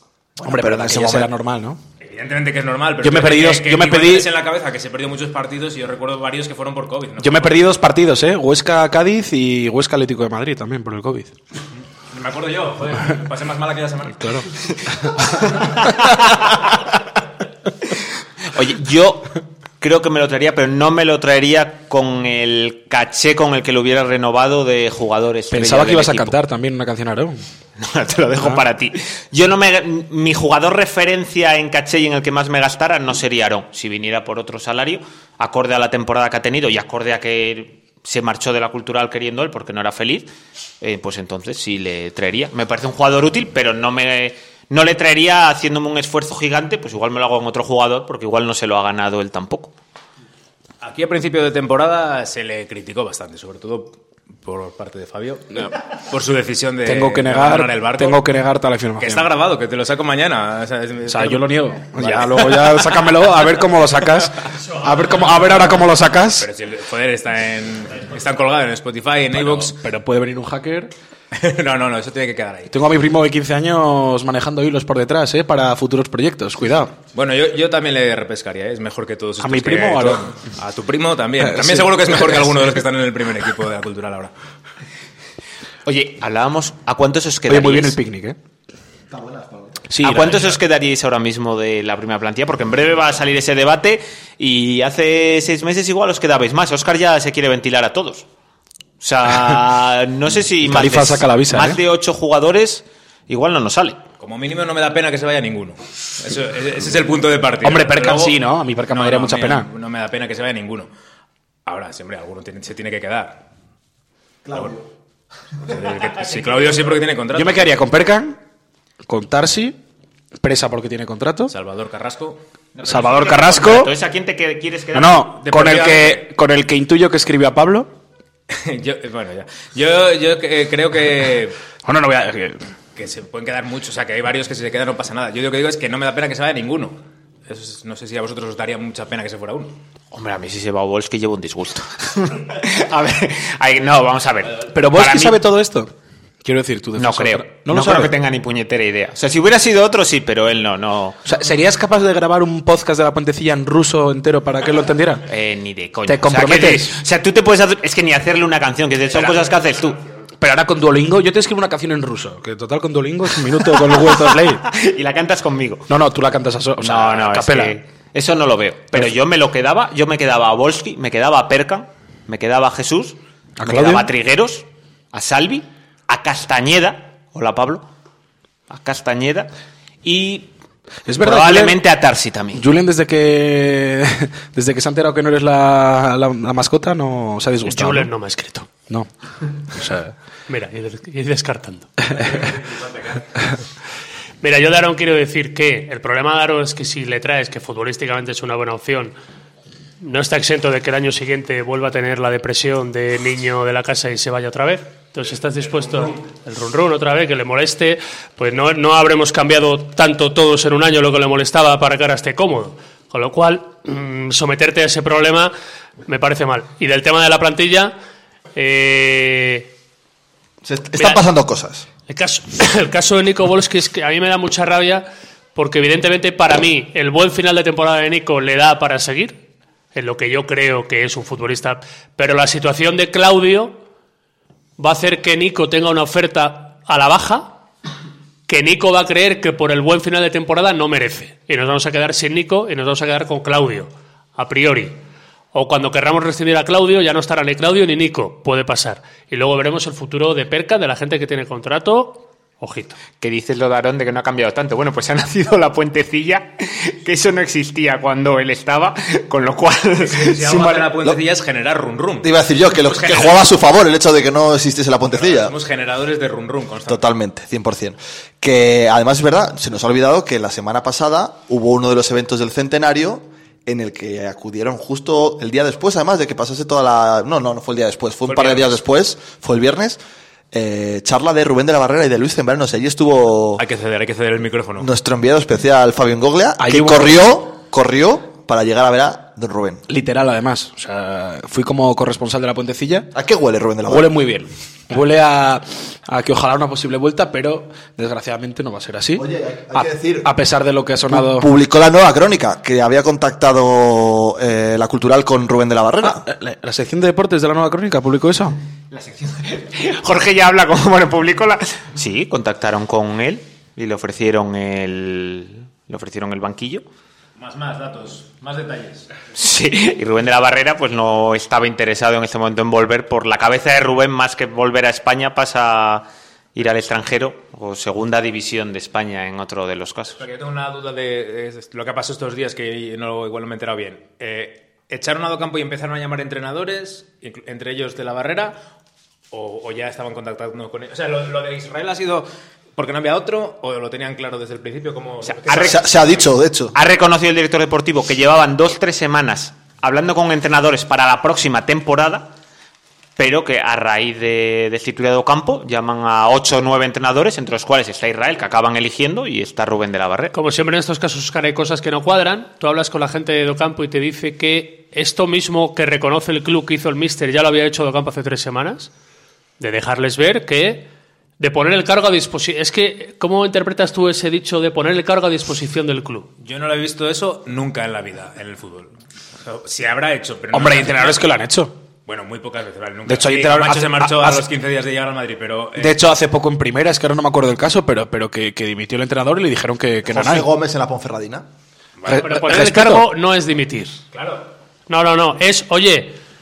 pero Hombre, pero, en que ese ya será momento- normal, ¿no? Evidentemente que es normal, pero Yo me he que- perdido- que- que yo me igual pedí- tienes en la cabeza que se perdió muchos partidos y yo recuerdo varios que fueron por COVID. ¿no? Yo me perdí dos partidos, ¿eh? Huesca Cádiz y Huesca Atlético de Madrid también por el COVID. Me acuerdo yo, joder, pasé más mal aquella semana. Claro. Oye, yo creo que me lo traería, pero no me lo traería con el caché con el que lo hubiera renovado de jugadores. Pensaba que ibas a cantar también una canción a Aarón. No, te lo dejo Ah. para ti. Yo no me. Mi jugador referencia en caché y en el que más me gastara no sería Aarón. Si viniera por otro salario, acorde a la temporada que ha tenido y acorde a que se marchó de la cultural queriendo él porque no era feliz, eh, pues entonces sí le traería. Me parece un jugador útil, pero no me. No le traería haciéndome un esfuerzo gigante, pues igual me lo hago en otro jugador, porque igual no se lo ha ganado él tampoco. Aquí a principio de temporada se le criticó bastante, sobre todo por parte de Fabio, por su decisión de tengo que de abandonar el negar, barco. tengo que negar tal Que afirmación. está grabado, que te lo saco mañana. O sea, es- o sea, yo lo niego. Vale. Ya, luego ya sácamelo, a ver cómo lo sacas. A ver cómo, a ver ahora cómo lo sacas. Pero si el poder está en, están colgado en Spotify, en iVoox. pero puede venir un hacker. no, no, no, eso tiene que quedar ahí. Tengo a mi primo de 15 años manejando hilos por detrás, ¿eh? Para futuros proyectos, cuidado. Bueno, yo, yo también le repescaría, ¿eh? es mejor que ¿A todos. estos mi que- primo o a to- lo- A tu primo también. Eh, También sí. seguro que es mejor que alguno de los que están en el primer equipo de la cultural ahora. Oye, hablábamos, ¿a cuántos os Oye, quedaríais? muy bien el picnic, ¿eh? Sí, ¿A la- cuántos os quedaríais ahora mismo de la primera plantilla? Porque en breve va a salir ese debate y hace seis meses igual os quedabais más. Oscar ya se quiere ventilar a todos. O sea, no sé si más, Califa de, saca la visa, más ¿eh? de ocho jugadores igual no nos sale. Como mínimo no me da pena que se vaya ninguno. Eso- ese, ese es el punto de partida. Hombre, Perkan Luego- sí, ¿no? A mí Perkan me daría mucha a mí pena. No me da pena que se vaya ninguno. Ahora, siempre alguno tiene- se tiene que quedar. Claudio. Sí, Claudio sí porque tiene contrato. Yo me quedaría con Perkan, con Tarsi, Presa porque tiene contrato, Salvador Carrasco. Salvador ¿Quién te Carrasco. contrató? ¿Es a quién te que- quieres No, quedar? no, De con el, perdida- que, con el que intuyo que escribió a Pablo. Yo, eh, bueno, ya. Yo, yo eh, creo que, Bueno, no voy a. eh, que- que se pueden quedar muchos, o sea, que hay varios que si se quedan no pasa nada. Yo lo que digo es que no me da pena que se vaya ninguno. Eso es- no sé si a vosotros os daría mucha pena que se fuera uno. Hombre, a mí si se va Volsky llevo un disgusto. a ver, ay, no, vamos a ver. Pero vos Para que mí- sabe todo esto. Quiero decir, tú No creo. No No, lo creo sabe. que tenga ni puñetera idea. O sea, si hubiera sido otro, sí, pero él no, no. O sea, ¿serías capaz de grabar un podcast de la puentecilla en ruso entero para que él lo entendiera? Eh, ni de coña. Te O sea, comprometes. quiero decir, O sea, tú te puedes hacer. Es que ni hacerle una canción, que son cosas que haces tú. Pero ahora con Duolingo, yo te escribo una canción en ruso. Que total con Duolingo es un minuto con el Google Translate. y la cantas conmigo. No, no, tú la cantas a so- o sea, no, no, a es capela. Pues- que eso no lo veo. Pero yo me lo quedaba, yo me quedaba a Volsky, me quedaba a Perkan, me quedaba a ¿A Jesús, me Claudio? quedaba a Trigueros, a Salvi, a Castañeda. Hola Pablo. A Castañeda. Y Es verdad, probablemente a Tarsi también. Julen, desde que desde que se ha enterado que no eres la, la- la mascota, no se ha disgustado. Julen ¿no? no me ha escrito. No. O sea, Mira, y des- y descartando. Mira, yo de Aaron quiero decir que el problema de Aaron es que si le traes que futbolísticamente es una buena opción, no está exento de que el año siguiente vuelva a tener la depresión de niño de la casa y se vaya otra vez. Entonces, ¿estás dispuesto el run run otra vez que le moleste? Pues no, no habremos cambiado tanto todos en un año lo que le molestaba para que ahora esté cómodo. Con lo cual, mm, someterte a ese problema me parece mal. Y del tema de la plantilla, eh, Se est- Mira, están pasando cosas. el caso, el caso de Nico Volsky es que a mí me da mucha rabia porque evidentemente para mí el buen final de temporada de Nico le da para seguir, en lo que yo creo que es un futbolista, pero la situación de Claudio va a hacer que Nico tenga una oferta a la baja que Nico va a creer que por el buen final de temporada no merece. Y nos vamos a quedar sin Nico y nos vamos a quedar con Claudio, a priori. O cuando querramos recibir a Claudio, ya no estará ni Claudio ni Nico. Puede pasar. Y luego veremos el futuro de Perca, de la gente que tiene contrato. Ojito. que dices lo de Aarón de que no ha cambiado tanto. Bueno, pues ha nacido la puentecilla, que eso no existía cuando él estaba, con lo cual Si algo suma- hace la puentecilla es generar run run. Te iba a decir yo que, lo, que genera- jugaba a su favor el hecho de que no existiese la puentecilla. Somos generadores de run run constante. Totalmente, 100%. Que además es verdad, se nos ha olvidado que la semana pasada hubo uno de los eventos del centenario en el que acudieron justo el día después, además de que pasase toda la... No, no, no fue el día después, fue un Fue el par de días viernes. después, fue el viernes, eh, charla de Rubén de la Barrera y de Luis Zembrano. Allí estuvo Hay que ceder, hay que ceder el micrófono. nuestro enviado especial, Fabián Goglia, Allí que hubo- corrió, corrió para llegar a ver a don Rubén. literal, además. O sea, fui como corresponsal de la puentecilla. ¿A qué huele Rubén de la Barrera? Huele muy bien. Huele a, a que ojalá una posible vuelta, pero desgraciadamente no va a ser así. Oye, hay- hay a, que decir- a pesar de lo que ha sonado. Publicó la nueva crónica, que había contactado eh, la cultural con Rubén de la Barrera. Ah, la, la sección de deportes de la nueva crónica publicó eso. Jorge ya habla como bueno, publicó la Sí, contactaron con él y le ofrecieron el le ofrecieron el banquillo. Más, más datos, más detalles. Sí, y Rubén de la Barrera pues no estaba interesado en este momento en volver por la cabeza de Rubén más que volver a España pasa a ir al extranjero o segunda división de España en otro de los casos. Pero yo tengo una duda de, de lo que ha pasado estos días, que no, igual no me he enterado bien. Eh, ¿Echaron a Docampo y empezaron a llamar entrenadores, inclu- entre ellos de la barrera, o, o ya estaban contactando con ellos? O sea, lo, lo de Israel ha sido porque no había otro, o lo tenían claro desde el principio, como... sea, ¿qué ha pasa? rec- Se, ha- se ha dicho, de hecho. Ha reconocido el director deportivo que llevaban dos, tres semanas hablando con entrenadores para la próxima temporada, pero que a raíz de destituir a Campo llaman a ocho o nueve entrenadores, entre los cuales está Israel, que acaban eligiendo, y está Rubén de la Barrera. Como siempre en estos casos, Oscar, hay cosas que no cuadran. Tú hablas con la gente de Docampo y te dice que esto mismo que reconoce el club que hizo el Mister ya lo había hecho Docampo hace tres semanas. De dejarles ver que. De poner el cargo a disposición. Es que, ¿cómo interpretas tú ese dicho de poner el cargo a disposición del club? Yo no lo he visto eso nunca en la vida, en el fútbol. O sea, se habrá hecho, pero... no- Hombre, hay entrenadores que lo han hecho. Bueno, muy pocas veces, ¿vale? Nunca. De hecho, hay Sí, entrenadores- Camacho se marchó ha- a ha- los 15 días de llegar al Madrid, pero... eh, De hecho, hace poco en primera, es que ahora no me acuerdo del caso, pero, pero que, que dimitió el entrenador y le dijeron que, que no José nadie. Gómez en la Ponferradina. Re- Pero poner respeto. el cargo no es dimitir. pues, claro. No, no, no. Es, oye,